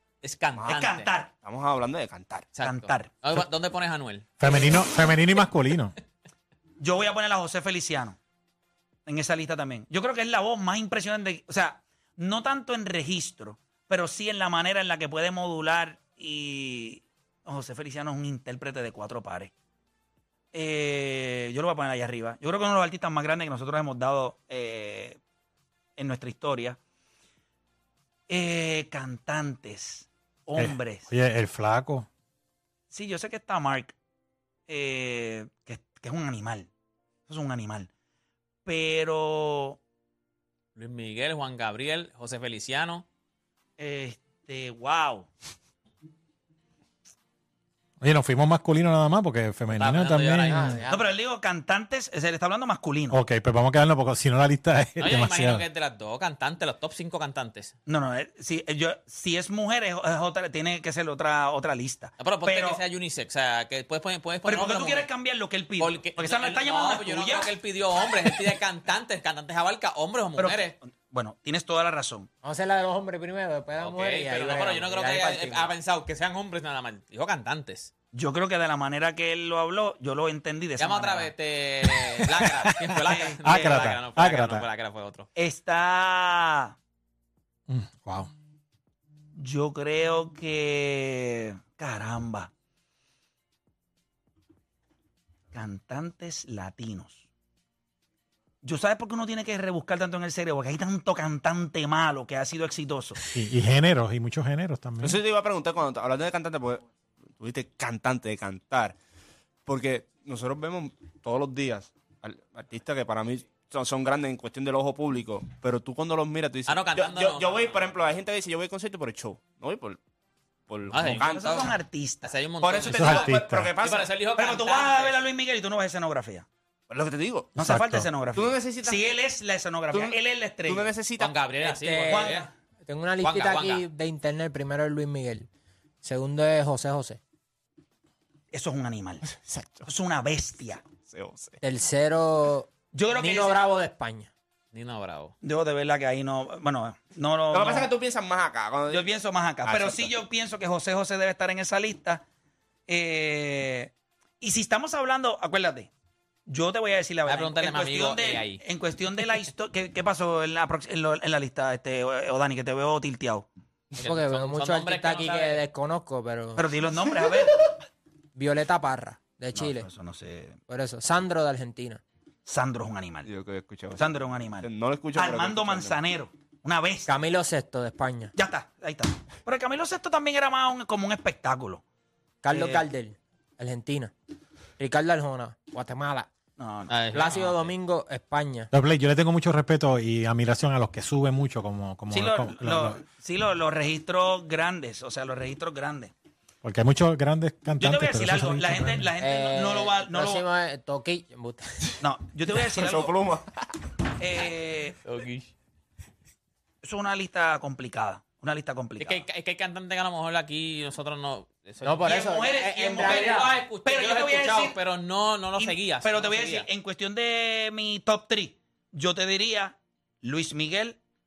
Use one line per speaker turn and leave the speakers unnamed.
Es cantante.
Es cantar.
Estamos hablando de cantar.
Exacto.
cantar.
¿Dónde- ¿Dónde pones a Anuel?
Femenino, femenino y masculino.
Yo voy a poner a José Feliciano en esa lista también. Yo creo que es la voz más impresionante. O sea, no tanto en registro, pero sí en la manera en la que puede modular. Y José Feliciano es un intérprete de cuatro pares. Eh, yo lo voy a poner ahí arriba. Yo creo que uno de los artistas más grandes que nosotros hemos dado eh, en nuestra historia. Eh, cantantes, hombres.
Oye, el flaco.
Sí, yo sé que está Mark, eh, que, que es un animal. Eso es un animal. Pero,
Luis Miguel, Juan Gabriel, José Feliciano.
este, wow.
Oye, nos fuimos masculino nada más porque femenino
Está hablando yo
también.
ahora mismo.
No, Ah, pero él digo cantantes, se le está hablando masculino.
Ok, pues vamos a quedarnos porque si no la lista es
No, yo me imagino
demasiado.
que es de las dos cantantes, los top 5 cantantes.
No, no, eh, si, eh, yo, si es mujer, es, es otra, tiene que ser otra, otra lista.
No, Ah, pero ponte
Pero-
que sea unisex, o sea, que puedes poner, puedes
Pero
poner
¿por qué tú
hombre o
quieres
mujer.
cambiar lo que él pide? Porque, esa la está
no,
llamando
pues yo
la
no
tuya.
creo que él pidió hombres, él pide cantantes, cantantes abarca hombres o
Pero-
mujeres.
bueno, tienes toda la razón.
Vamos a hacer la de los hombres primero, después de la
Ok,
mujer. y ahí
pero, no, pero yo no
bregamos,
creo
y
que
ahí
haya eh,
partimos.
ha pensado que sean hombres nada más. Dijo cantantes.
Yo creo que de la manera que él lo habló, yo lo entendí de esa
Llama
manera.
otra vez, te... Lacra. ¿Quién fue Lacra? No,
Ácrata,
Lacra no fue Lacra,
ácrata.
no fue Lacra, fue otro.
Está...
Mm, wow.
Yo creo que. Caramba. Cantantes latinos. Yo sabes por qué uno tiene que rebuscar tanto en el cerebro, porque hay tanto cantante malo que ha sido exitoso.
Y, y géneros, y muchos géneros también.
Eso te iba a preguntar cuando hablando de cantante, porque tuviste cantante de cantar. Porque nosotros vemos todos los días al- artistas que para mí son, son grandes en cuestión del ojo público, pero tú cuando los miras, tú dices.
Ah, no,
yo-
cantando
yo,
no,
yo
no,
voy,
no,
por
no.
ejemplo, hay gente que dice: Yo voy al concierto por el show, no voy por. por
Ah,
como
sí.
canta.
Esos son
O
artistas.
sea, hay un montón.
Por eso te
Eso es
digo,
artista.
pero ¿qué
Sí, pero
pasa?
ese él dijo
Pero tú vas a ver a Luis Miguel y tú no ves escenografía.
Es lo que te digo.
No
Exacto.
hace falta escenografía.
Tú no necesitas-
Si él es la escenografía,
Tú no-
él es la
Tú no Eh,
estrella.
necesitas.
Juan Gabriel, así.
Este,
Juan Gabriel.
Tengo una listita
Juanga,
aquí
Juanga.
de internet. Primero es Luis Miguel. Segundo es José José.
Eso es un animal.
Exacto.
Eso es una bestia.
Sí, o sea.
Tercero,
Yo creo que
Nino
ese-
Bravo de España.
Nino Bravo.
Yo de verdad que ahí no. Bueno, no, no.
Lo que
no.
pasa es que tú piensas más acá. cuando-
Yo pienso más acá.
Ah,
pero
exacto.
sí yo pienso que José José debe estar en esa lista. Eh, y si estamos hablando, acuérdate, yo te voy a decir la
Voy a
verdad.
preguntarle a mi amigo
de,
Eli ahí.
en cuestión de la historia, ¿qué, qué pasó en la, prox- en lo- en la lista, este, o- o Dani, que te veo tilteado?
Porque
son-
veo
son
muchos
nombres
artistas
que
aquí
no
que
sabe.
desconozco, pero...
Pero di los nombres, a ver.
Violeta Parra, de Chile.
No, eso no sé.
Por eso. Sandro de Argentina.
Sandro es un animal.
Yo que he escuchado.
Sandro es un animal.
No lo escucho. pero lo he
Armando
escuchado.
Manzanero, una bestia.
Camilo VI de España.
Ya está, ahí está. Pero Camilo Sexto también era más un- como un espectáculo.
Carlos
Eh,
Gardel, Argentina. Ricardo Arjona, Guatemala.
No, no.
Ah, es-
Plácido
ah, ok.
Domingo, España.
Pero, Blake, yo le tengo mucho respeto y admiración a los que suben mucho como... como,
Sí, lo-
como-
lo-
lo-
sí, lo- los registros grandes, o sea, los registros grandes.
porque hay muchos grandes
Yo te
cantantes.
voy a decir
pero esos
algo,
son
la gente,
grandes.
la gente
Eh,
no lo va, no lo
próximo es Toki. embuste.
no, yo te voy a decir
Peso
algo.
pluma.
eh, es una lista complicada, una lista
Es
complicada.
que, hay- es que hay cantantes que a lo mejor aquí nosotros no. eso-
No, por
Y en
eso.
mujeres,
eh,
y en
en
mujeres,
realidad-
pues, Yo los escuché,
Pero yo
los
te voy a
he escuchado,
decir-
pero no, no lo
Y-
seguías.
Pero
no
te
lo
voy a
seguías.
decir, en cuestión de mi top 3, yo te diría Luis Miguel,